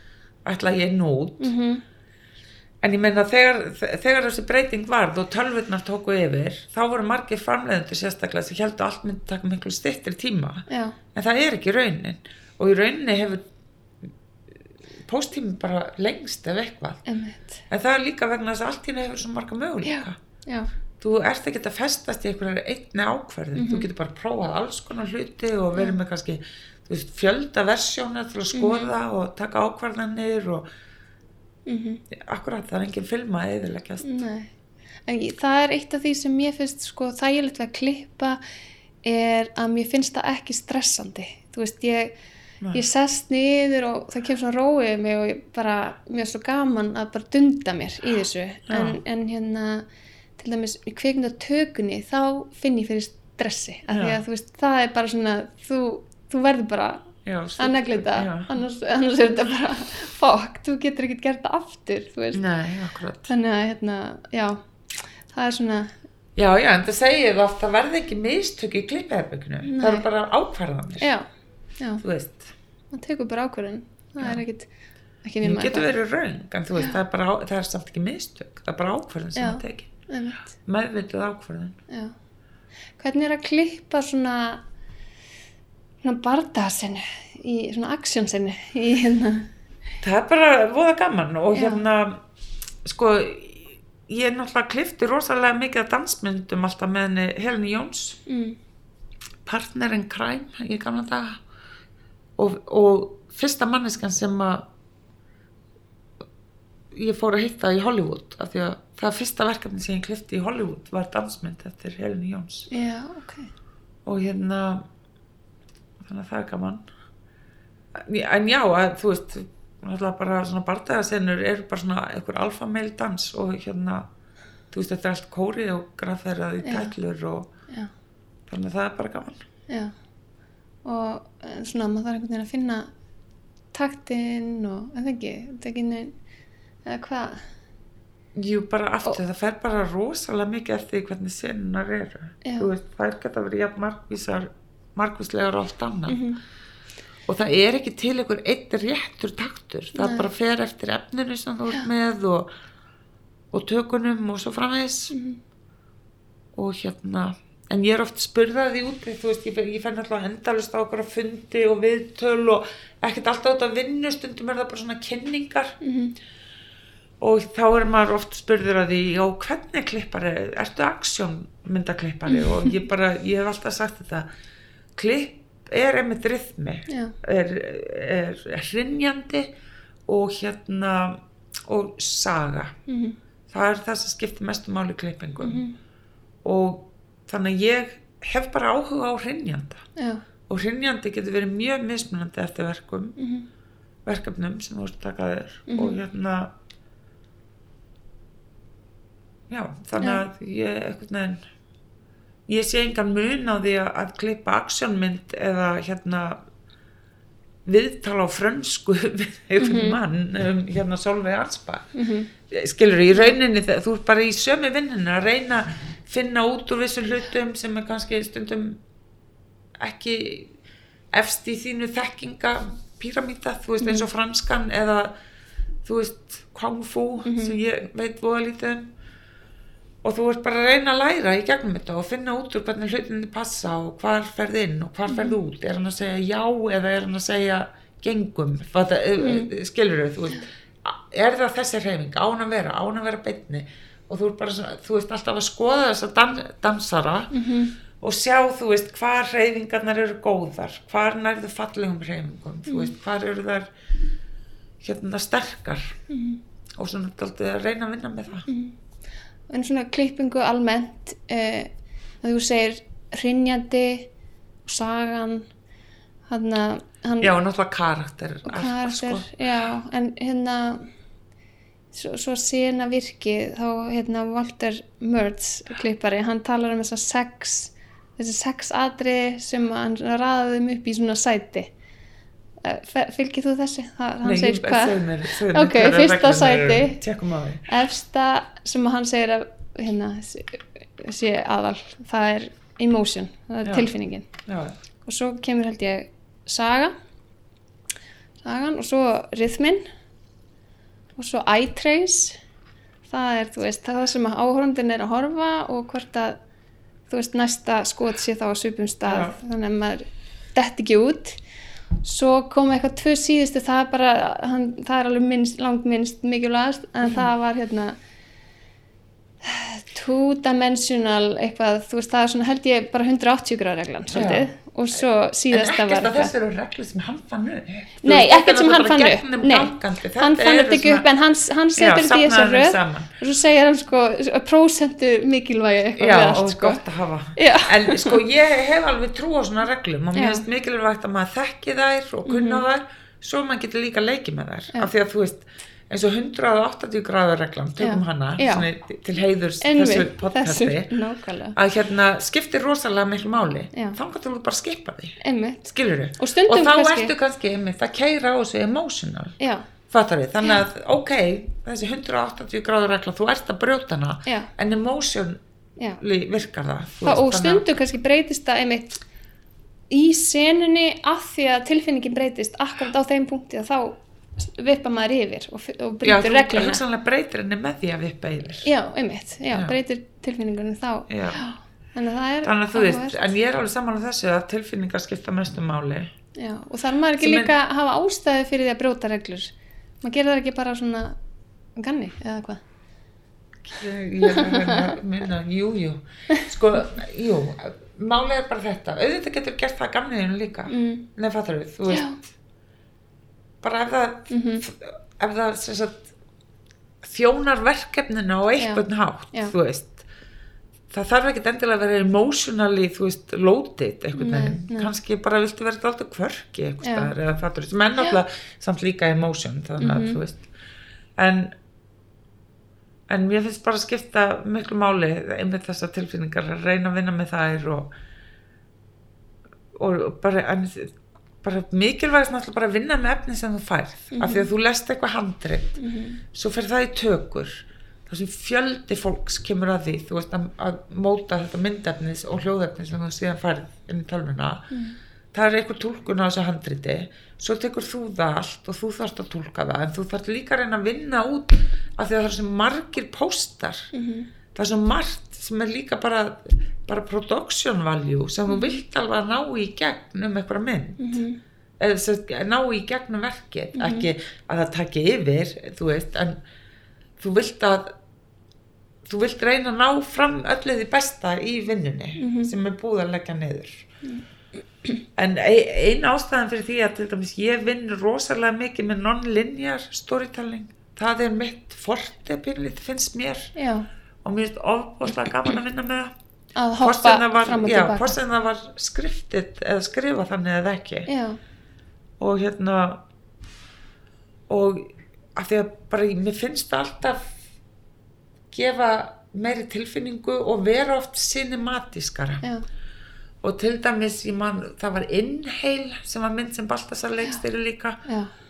ætla ég nú út. Mm En ég meina, þegar, þegar þessi breyting varð og tölvurnar tóku yfir, þá voru margir framleiðendur sérstaklega sem heldur allt myndi taka miklu styttri tíma. Já, En það er ekki raunin. Og í rauninni hefur pósttími bara lengst ef eitthvað. emmitt. En það er líka vegna þess að allt hérna hefur svo marga möguleika. Já, þú ert ekki að festast í einhverjar einni ákverðin, þú getur bara prófað alls konar hluti og verið með kannski fjölda versjóna til að skoða og taka ákvarðanir og mhm. akkurat það er engin film að ég- það er eitt af því sem mér finnst sko þægilegt að klippa er að mér finnst það ekki stressandi. Þú veist, ég, Nei. ég sest niður og það kemur svona róið mig og ég bara, mér er svo gaman að bara dunda mér í þessu. En, en hérna, til dæmis í kveikmyndatökunni, þá finn ég fyrir stressi, af því að þú veist það er bara svona, þú, þú verður bara Já, að negla þetta, annars, annars er þetta bara fokk, þú getur ekkert gert það aftur, Nei, akkurat. Þannig að hérna, já það er svona, Já, já, en það segir það oft að verði ekki mistök í klippiherbygginu Nei. það eru bara ákvarðanir. Já, já. Það tekur bara ákvörðin það Já. er ekkit ekki það nema getur verið raung en þú veist, það er, bara, það er samt ekki mistök. Það er bara ákvarðan sem það Einmitt, meðvitið ákvarðan hvernig er að klippa svona svona bardaðsinu í svona aksjónsinu í hérna. Það er bara voða gaman og Já. hérna, sko, ég er náttúrulega klifti rosalega mikið af dansmyndum alltaf með henni Heleni Jóns, mm, partner in crime í gamla daga. Og, og fyrsta manneskan sem að ég fór að hitta í Hollywood af því að það fyrsta verkefni sem ég klifti í Hollywood var dansmynd eftir Heleni Jóns. Já, ok. Og hérna þannig að það er gaman. En já, að, þú veist bara svona bardagasennur eru bara svona einhver alfameil dans og hérna þú veist, þetta er allt kóri og grafðerað í Já. tætlur og já, þannig að það er bara gaman. Já. Og eh, svona maður þarf einhvern veginn að finna taktinn og það ekki, þetta er ekki neinn eða hvað? Jú, bara aftur, það fer bara rosalega mikið eftir hvernig sennunar eru. Já. þú veist, það er geta verið jafn markvísar markvíslegar og allt annað Mhm. og það er ekki til einhver eitt réttur taktur, það Nei. bara fer eftir efninu sem þú ert með og, og tökunum og svo framvegis Mhm. og hérna en ég er oft spurðaði úti þú veist, ég, ég fenn alltaf endalust á okkur að fundi og viðtöl og ekkert alltaf þetta vinnu, stundum er það bara svona kynningar Mhm. og þá er maður oft spurður að því já, hvernig klippari, ertu aksjón myndaklippari og ég bara, ég hef alltaf sagt þetta klipp er einmitt rithmi. Er, er hrinjandi og hérna og saga. Mhm. það er það sem skiptir mestu máli í klippingum. Og þannig að ég hef bara áhuga á hrinjanda Já. og hrinjandi getur verið mjög mismunandi eftir verkum Mhm. verkefnum sem þú ert að taka þér. Og hérna já, þannig að ég einhvern veginn ég sé engan mun á því að, að klippa aksjónmynd eða hérna viðtala á frönsku við einhvern mann um hérna Solveig Arnsbach Mhm. skilur í rauninni þegar þú ert bara í sömu vinninu að reyna að finna út úr vissu hlutum sem er kannski stundum ekki efst í þínu þekkinga píramíta, þú veist eins og franskan eða þú veist kung fu sem ég veit voða lítið um og þú ert bara að reyna að læra í gegnum þetta og finna út úr hvernig hlutinni passa og hvar ferð inn og hvar ferð út. Er hann að segja já eða er hann að segja gengum, Fata, mm. skilur þau, er það þessi hreyfing, án að vera, án að vera beinni? Og þú ert bara þú veist alltaf að skoða þessa dan dansara og sjá, þú veist, hvar hreyfingarnar eru góðar, hvar nærðu fallegum hreyfingum, þú veist, hvar eru þær hérna sterkar. Og svona daldið að reyna að vinna með það en svona klippingu almennt uh, að þú segir hrinjandi og sagan hann að hann Já, og náttúrulega karakter og allt, karakter, sko. já, en hérna svo, svo sena virki þá hérna Walter Mertz klippari, hann talar um þessa sex þessi sex atriði sem hann þeim upp í svona sæti fylgir þú þessi? Hann Nei, segir hvað? Ok, fyrsta sæti. efsta sem hann segir að hérna, sé, aðal það er emotion, það er Já. tilfinningin Já, og svo kemur held ég saga sagan og svo rhythmin og svo eye trace það er þú veist það sem að áhörundin er að horfa og hvort að þú veist næsta skot sé þá á svipum stað Já. þannig að maður detti ekki út svo kom eitthvað tvö síðustu það er bara, hann, það er alveg minnst, langt minnst mikilvægast en það var hérna two-dimensional eitthvað, þú veist það er svona held ég bara 180 gráð reglan svolítið. Og svo en síðasta var ekkert af eitthvað þessu eru reglur sem hann fann upp. Nei, ekkert sem hann fann upp. Nei, hann fann þetta ekki upp en hann, setur þetta í þeim röð og svo segir hann sko að prósentu mikilvægi eitthvað Já, og allt sko. gott að hafa. Já. en sko ég hef alveg trú á svona reglum og mér finnst mikilvægt að maður þekki þær og kunna þær svo maður getur líka leikið með þær. Af því að þú veist eins og 180 gráður reglan, tökum hana svona, til heiðurs Einmitt, þessu þessu, podcasti nákvæmlega. að hérna skiptir rosalega miklu máli. Já. þá kannski þú bara skipa því. Einmitt, skilur Og stundum þá kannski- ertu kannski einmitt að keira á þessu emotional. Fattar við, þannig að ok þessi 180 gráður regla, þú ert að brjóta hana Já. en emotion já. virkar það Þa, og að- stundum kannski breytist það einmitt í senunni af því að tilfinningin breytist akkurat á þeim punkti að þá vippa maður yfir og, og Já, breytir þú regluna hugsanlega breytir henni með því að vippa yfir. já, einmitt, já, Já. breytir tilfinningunum þá Já. þannig að það er Þannig að þú veist, en ég er alveg saman á þessu að tilfinningar skipta mestu máli. Já, og þarf maður ekki Sem líka að hafa ástæði fyrir því að brjóta reglur maður gerir það ekki bara svona ganni eða hvað Ég, er að minna, jú, jú. Sko, jú, máli er bara þetta. Auðvitað getur gert það gamniðinu líka. mm. Nei, fattar við, þú veist, Já, bara ef það, Mhm. ef það sagt, þjónar verkefninu á einhvern hátt, Já. þú veist. Það þarf ekkert endilega að vera emotionally, þú veist, loaded nei. Kannski bara viltu vera alltaf kvörki Já. staðar eða sem er náttúrulega samt líka emotion, þannig að Mhm. þú veist. En, en mér finnst bara að skipta miklu máli einmitt þessar tilfinningar að reyna að vinna með þær og, og bara, en, bara mikilvægast náttúrulega bara að vinna með efni sem þú færð. Af því að þú lest eitthvað handrit svo fer það í tökur þar sem fjöldi fólks kemur að því. Þú veist að, að móta þetta myndefnis og hljóðefnis sem þú síðan færð inn í tölvuna. Það er eitthvað túlkun á þessu handriti svo tekur þú það allt og þú þarfst að túlka það en þú þarfst líka að reyna að vinna út af því að það er svo margir póstar. Það er svo margt sem er líka bara, bara production value sem þú vilt alveg að ná í gegn um eitthvað mynd. Eða sem sagt, ná í gegnum verkið ekki að það taki yfir þú veist, en þú vilt að þú vilt reyna að ná fram öllu því besta í vinnunni sem er búið að leggja niður. En ein ein ástæðan fyrir því að dæmis ég vinn rosalega mikið með non-linear storytelling það er mitt forte byrlið finnst mér. Já, og mér finnst ofbúslega gaman að vinna með að hoppa var, fram og tilbaka hvort sem það var skriftið eða skrifa þannig eða ekki. Já, og hérna og af því að bara mér finnst alltaf gefa meiri tilfinningu og vera oft cinematískara já, og til dæmis man, það var Inhale sem var mynd sem Baltasar leikstýri líka. Já,